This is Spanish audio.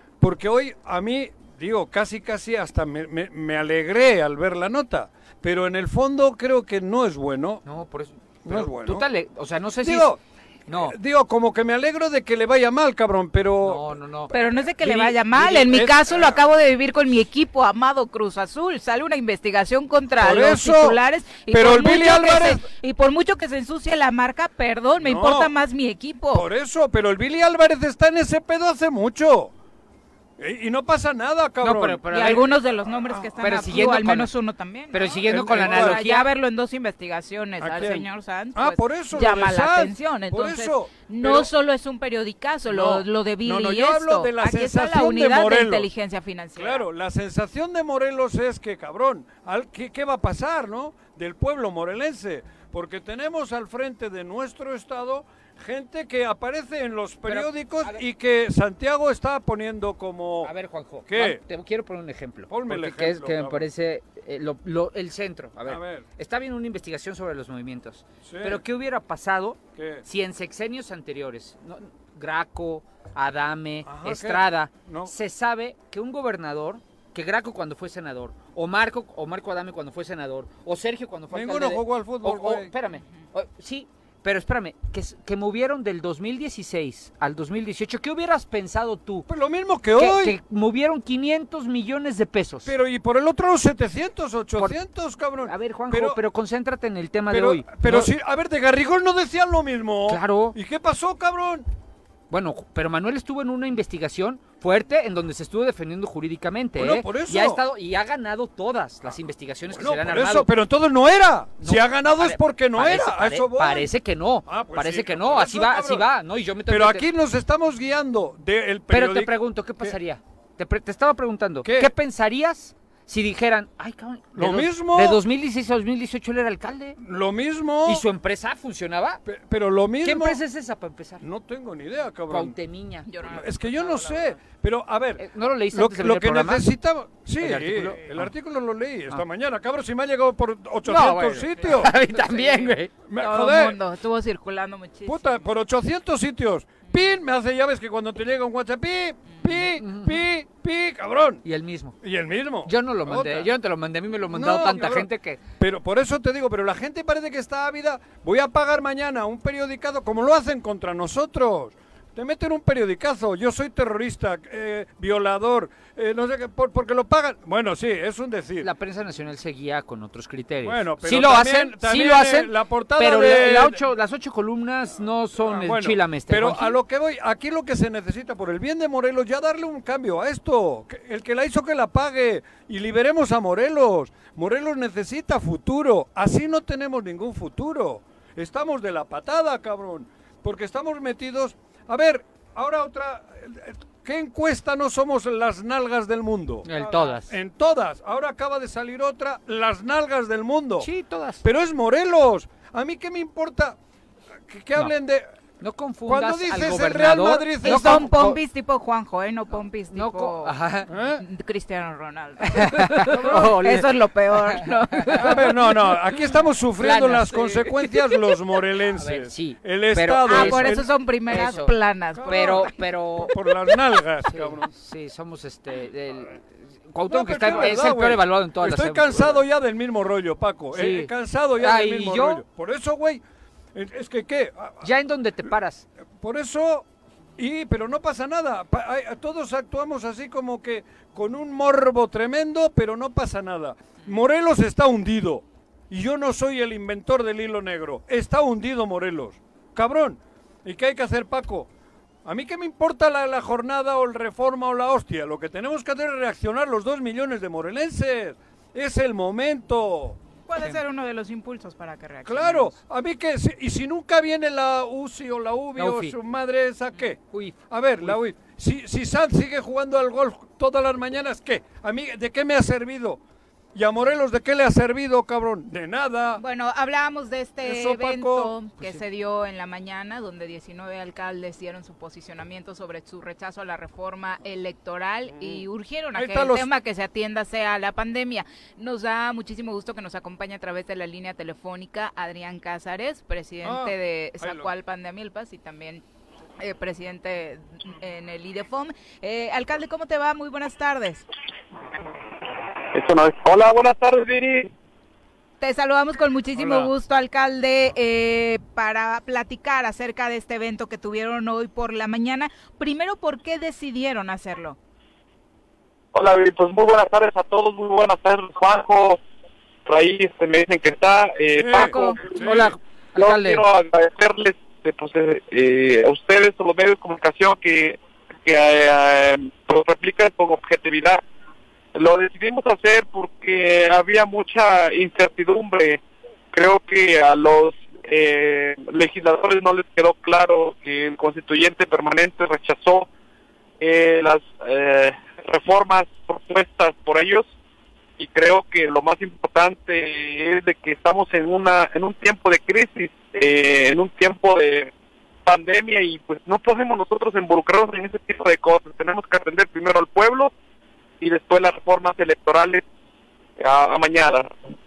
Porque hoy a mí, digo, casi casi hasta me, me, alegré al ver la nota. Pero en el fondo creo que no es bueno. No, por eso... No es bueno. Tú o sea, no sé si... No. Digo, como que me alegro de que le vaya mal, cabrón, pero... No, no, no. Pero no es de que le vaya mal. en mi caso lo acabo de vivir con mi equipo amado Cruz Azul. Sale una investigación contra los titulares. Y pero el Billy Álvarez... y por mucho que se ensucie la marca, perdón, me importa más mi equipo. Por eso, pero el Billy Álvarez está en ese pedo hace mucho. Y, no pasa nada, cabrón. y algunos de los nombres que están pero siguiendo al menos uno también. Pero siguiendo con la analogía. Ya verlo en dos investigaciones al señor Sanz. Ah, pues, por eso. Llama la atención. Entonces, no solo es un periodicazo lo, lo de Billy no, yo Hablo de la Aquí sensación está la unidad de, inteligencia financiera. Claro, la sensación de Morelos es que, cabrón, ¿qué, ¿qué va a pasar, no? Del pueblo morelense. Porque tenemos al frente de nuestro Estado gente que aparece en los periódicos y que Santiago está poniendo como... A ver, Juanjo, ¿qué? te quiero poner un ejemplo. Ponme el ejemplo. Que, es, que me parece eh, lo, el centro. A ver, está bien una investigación sobre los movimientos, pero ¿qué hubiera pasado si en sexenios anteriores, Graco, Adame, Estrada, se sabe que un gobernador que Graco cuando fue senador, o Marco, o Marco Adame cuando fue senador, o Sergio cuando fue Ninguno jugó al fútbol, espérame, sí, pero espérame, que, que movieron del 2016 al 2018, ¿qué hubieras pensado tú? Pues lo mismo que, hoy. Que movieron 500 millones de pesos. Pero y por el otro 700, 800, cabrón. A ver, Juanjo, pero, concéntrate en el tema de hoy. Pero sí, a ver, de Garrigol no decían lo mismo. Claro. ¿Y qué pasó, cabrón? Bueno, pero Manuel estuvo en una investigación fuerte en donde se estuvo defendiendo jurídicamente. ¿eh? Y ha estado y ha ganado todas las investigaciones que se le han armado. pero entonces no era. si ha ganado es porque no era. parece que no. Ah, pues parece que no. Así va, así va. No, y yo me pero aquí nos estamos guiando del Pero te pregunto, ¿qué pasaría? Te, te, estaba preguntando, ¿qué pensarías si dijeran, ay, cabrón, lo mismo. De 2016 a 2018 él era alcalde. Lo mismo. ¿Y su empresa funcionaba? pero lo mismo. ¿Qué empresa es esa para empezar? No tengo ni idea, cabrón. Cautemiña. es que yo no sé. Pero, a ver. Eh, ¿No lo leíste lo, antes lo que necesitaba. Sí, el artículo, el artículo lo leí esta ah. mañana, cabrón. Si me ha llegado por 800 sitios. a mí también, güey. Todo el mundo estuvo circulando muchísimo. Puta, por 800 sitios. Pin, me hace llaves que cuando te llega un WhatsApp, pi, pi, pi, pi, cabrón. Y el mismo. Y el mismo. Yo no lo mandé, yo no te lo mandé, a mí me lo ha mandado tanta gente que... Pero por eso te digo, pero la gente parece que está ávida. Voy a pagar mañana un periodicado como lo hacen contra nosotros. Te meten un periodicazo, yo soy terrorista, eh, violador, eh, no sé qué, por, porque lo pagan. Bueno, sí, es un decir. La prensa nacional seguía con otros criterios. Bueno, pero sí lo hacen, sí lo hacen. La portada pero de... las ocho columnas no son ah, el chilameste. Pero a lo que voy, aquí lo que se necesita por el bien de Morelos, ya darle un cambio a esto. El que la hizo que la pague y liberemos a Morelos. Morelos necesita futuro. Así no tenemos ningún futuro. Estamos de la patada, cabrón. Porque estamos metidos a ver, ahora otra. ¿Qué encuesta no somos las nalgas del mundo? En todas. En todas. Ahora acaba de salir otra, las nalgas del mundo. Sí, todas. Pero es Morelos. A mí qué me importa que, hablen de no confundas Cuando dices al el Real Madrid no son pompis tipo Juanjo, ¿eh? No pompis tipo ¿Eh? Cristiano Ronaldo. Eso es lo peor. ¿no? A ver, no, no. Aquí estamos sufriendo las consecuencias los morelenses. sí, el Estado. Ah, por eso son primeras planas. Pero, pero... Por las nalgas, cabrón. Sí, somos este... Del... Cuauhtémoc que está, es, el peor evaluado en todas Estoy cansado ya del mismo rollo, Paco. Sí. cansado ya del mismo rollo. Por eso, güey es que, ¿qué? Ya en donde te paras. Por eso, y, pero no pasa nada. Todos actuamos así como que con un morbo tremendo, pero no pasa nada. Morelos está hundido. Y yo no soy el inventor del hilo negro. Está hundido Morelos. Cabrón. ¿Y qué hay que hacer, Paco? A mí qué me importa la, la, jornada o el reforma o la hostia. Lo que tenemos que hacer es reaccionar los dos millones de morelenses. Es el momento. Puede ser uno de los impulsos para que reaccione. Claro, a mí que, y si nunca viene la UCI o la UBI o su madre esa, ¿qué? A ver, la UIF. Si, si Sanz sigue jugando al golf todas las mañanas, ¿qué? A mí, ¿de qué me ha servido? ¿Y a Morelos de qué le ha servido, cabrón? De nada. Bueno, hablábamos de este evento que se dio en la mañana, donde 19 alcaldes dieron su posicionamiento sobre su rechazo a la reforma electoral y urgieron a que el tema que se atienda sea la pandemia. Nos da muchísimo gusto que nos acompañe a través de la línea telefónica Adrián Cázares, presidente ah, de Zacualpan de Amilpas y también eh, presidente en el IDEFOM. Eh, alcalde, ¿cómo te va? Muy buenas tardes. Hola, buenas tardes, Viri. Te saludamos con muchísimo gusto, alcalde, eh, para platicar acerca de este evento que tuvieron hoy por la mañana. Primero, ¿por qué decidieron hacerlo? Hola, Viri, pues muy buenas tardes a todos, muy buenas tardes, Juanjo. Ahí este, me dicen que está. Eh, Paco, hola, alcalde. quiero agradecerles este, pues, eh, a ustedes, a los medios de comunicación, que, que pues, replican con objetividad lo decidimos hacer porque había mucha incertidumbre. Creo que a los eh, legisladores no les quedó claro que el constituyente permanente rechazó eh, las eh, reformas propuestas por ellos y creo que lo más importante es de que estamos en una en un tiempo de crisis, en un tiempo de pandemia y pues no podemos nosotros involucrarnos en ese tipo de cosas. Tenemos que atender primero al pueblo y después las reformas electorales a, mañana.